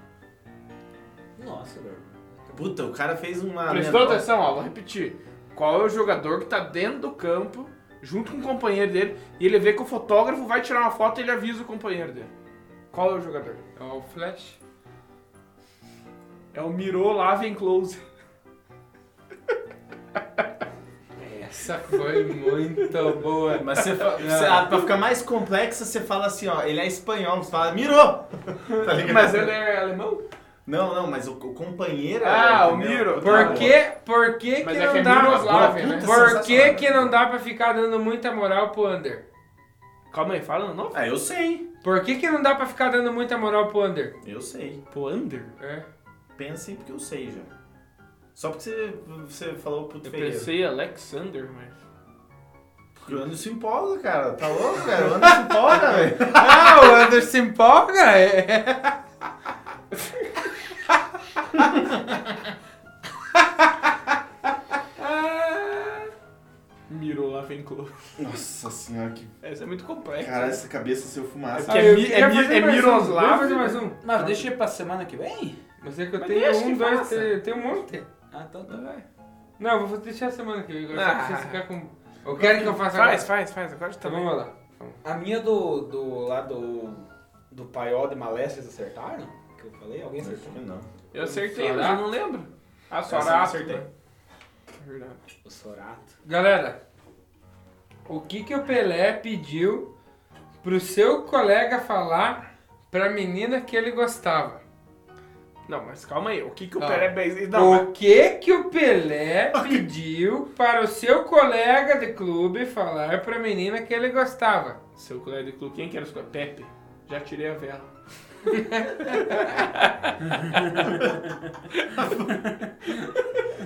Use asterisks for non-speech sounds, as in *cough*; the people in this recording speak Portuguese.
Nossa, velho. Puta, o cara fez uma. Prestou atenção, ó, vou repetir. Qual é o jogador que tá dentro do campo, junto com o companheiro dele, e ele vê que o fotógrafo vai tirar uma foto e ele avisa o companheiro dele? Qual é o jogador? É o Flash. É o Mirô lá, vem close. Essa foi muito boa. Mas você, fa- você- ah, pra ficar mais complexa, você fala assim, ó, ele é espanhol, você fala, mirou! *laughs* Tá? Mas ele é alemão? Não, não, mas o, o companheiro. Ah, é, o? Miro. Por que, por que, que Mas é não é dá... Miroslav, Puta, né? puta. Por que, sensacional. que não dá pra ficar dando muita moral pro Under? Calma aí, fala no novo. Ah, eu sei. Por que, que não dá pra ficar dando muita moral pro Under? Eu sei. Pô, Under? É. Pensem porque eu sei já. Só porque você, você falou pro Eu Ferreira. pensei Alexander, mas... Porque o Anderson se empolga, cara. Tá louco, cara? O Anderson se empolga, *laughs* velho. Ah, o Under se empolga? É. *laughs* Mirou lá, vem close. Nossa senhora, que. Essa é muito complexa. Cara, essa cabeça seu fumaça. que Ah, é eu é é mais um. Miroslav, Vamos fazer né? mais um. Mas deixa eu ir pra semana que vem. Mas é que eu Mas tenho um, dois, três, tem um monte. Ah, então tá. Não, eu vou deixar a semana que vem. Agora só pra Ah. vocês ficar com... Eu quero que eu faça Faz, agora. faz, faz. Agora tá vamos lá. A minha do, do lá do, do paiol de Malé, vocês acertaram? Que eu falei? Alguém acertou? Não. Eu acertei, mas Sorato. eu não lembro. Ah, Essa eu Sorato. acertei. né? É verdade. O Sorato. Galera, o que que o Pelé pediu pro seu colega falar pra menina que ele gostava? Não, mas calma aí. O que que o Ah. Pelé fez? Não, mas- o que que o Pelé *laughs* pediu para o seu colega de clube falar pra menina que ele gostava? Seu colega de clube, quem que era o seu Pepe. Já tirei a vela.